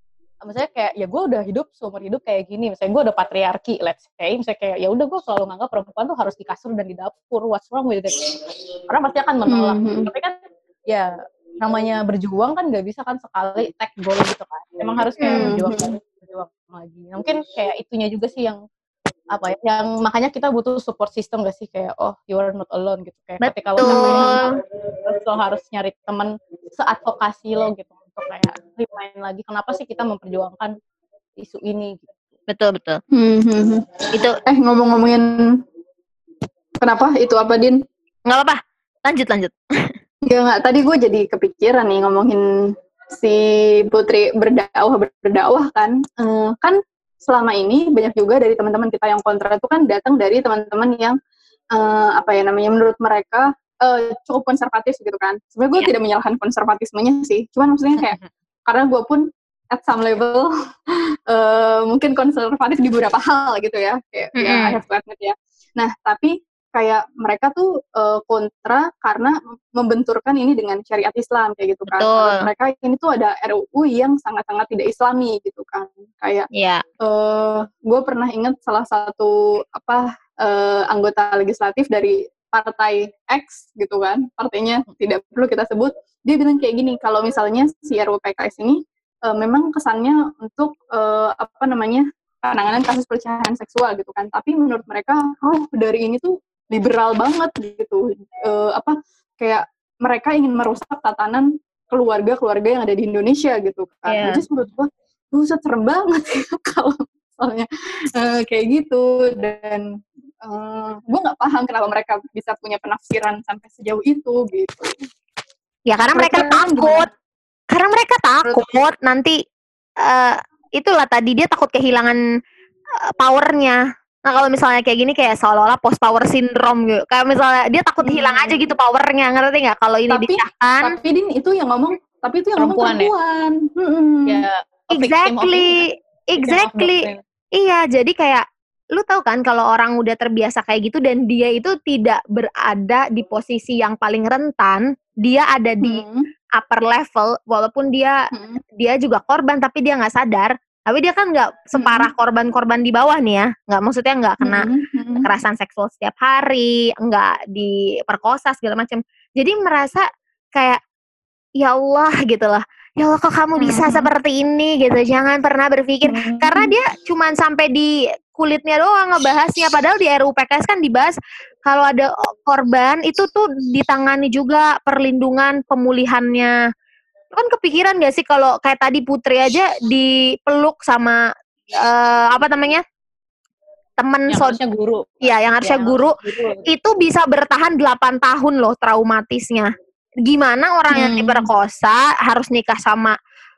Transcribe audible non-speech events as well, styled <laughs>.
misalnya kayak ya gue udah hidup seumur hidup kayak gini. Misalnya gue udah patriarki let's say. Misalnya kayak ya udah gue selalu nganggap perempuan tuh harus di kasur dan di dapur. What's wrong with it? Orang pasti akan menolak. Mhm. tapi kan ya namanya berjuang kan nggak bisa kan sekali tag goal gitu kan. Emang harus kayak Mhm. berjuang lagi berjuang lagi. Nah, mungkin kayak itunya juga sih yang apa ya yang makanya kita butuh support system gak sih? Kayak oh you are not alone gitu. Kayak ketika lo Betul. capek, terus lo harus nyari temen seadvokasi lo gitu untuk kayak remind lagi kenapa sih kita memperjuangkan isu ini gitu. betul betul Hmm, hmm, hmm. itu Eh ngomong-ngomongin kenapa itu apa Din? nggak apa-apa lanjut lanjut <laughs> Enggak enggak. Tadi gue jadi kepikiran nih ngomongin si Putri berdakwah berdakwah kan. Eh, kan selama ini banyak juga dari teman-teman kita yang kontra itu kan datang dari teman-teman yang eh, apa ya namanya menurut mereka eh, cukup konservatif gitu kan. Sebenarnya gue Iya. tidak menyalahkan konservatismenya sih. Cuman maksudnya kayak <laughs> karena gue pun at some level <laughs> eh, mungkin konservatif di beberapa hal gitu ya. Kayak ya, Mm-mm. I have to admit ya. Nah, tapi kayak mereka tuh eh, kontra karena membenturkan ini dengan syariat Islam kayak gitu kan. Betul. Mereka ini tuh ada RUU yang sangat-sangat tidak Islami gitu kan. Kayak ya eh gue pernah ingat salah satu apa eh, anggota legislatif dari partai X gitu kan, partainya tidak perlu kita sebut. Dia bilang kayak gini, kalau misalnya si RUU PKS ini eh, memang kesannya untuk eh, apa namanya penanganan kasus pelecehan seksual gitu kan, tapi menurut mereka, oh dari ini tuh liberal banget gitu, Eh, apa kayak mereka ingin merusak tatanan keluarga-keluarga yang ada di Indonesia gitu kan. Iya. Jadi menurut gue, buset serem banget <laughs> ya kalau misalnya eh, kayak gitu dan gue nggak paham kenapa mereka bisa punya penafsiran sampai sejauh itu gitu. ya karena mereka Mereka takut karena mereka takut nanti uh, itulah tadi dia takut kehilangan uh, powernya Nah kalau misalnya kayak gini kayak seolah-olah post power syndrome gitu. Kayak misalnya dia takut hmm. hilang aja gitu powernya, ngerti nggak? Kalau ini tapi, disahkan. Tapi din itu yang ngomong, tapi itu yang perempuan, ngomong perempuan. Ya? Hmm. ya exactly, exactly. Iya, jadi kayak lu tahu kan kalau orang udah terbiasa kayak gitu dan dia itu tidak berada di posisi yang paling rentan, dia ada di hmm. upper level walaupun dia hmm. dia juga korban tapi dia nggak sadar tapi dia kan nggak separah korban-korban di bawah nih ya nggak maksudnya nggak kena mm-hmm. kekerasan seksual setiap hari nggak diperkosa segala macam jadi merasa kayak ya Allah gitu lah ya Allah kok kamu bisa mm-hmm. seperti ini gitu jangan pernah berpikir mm-hmm. karena dia cuman sampai di kulitnya doang ngebahasnya. Padahal di RUU PKS kan dibahas kalau ada korban itu tuh ditangani juga perlindungan pemulihannya. Kan kepikiran gak sih kalau kayak tadi Putri aja dipeluk sama uh, apa namanya temen yang guru. ya yang harusnya ya, guru, guru. Itu bisa bertahan 8 tahun loh traumatisnya. Gimana orang hmm. yang diperkosa harus nikah sama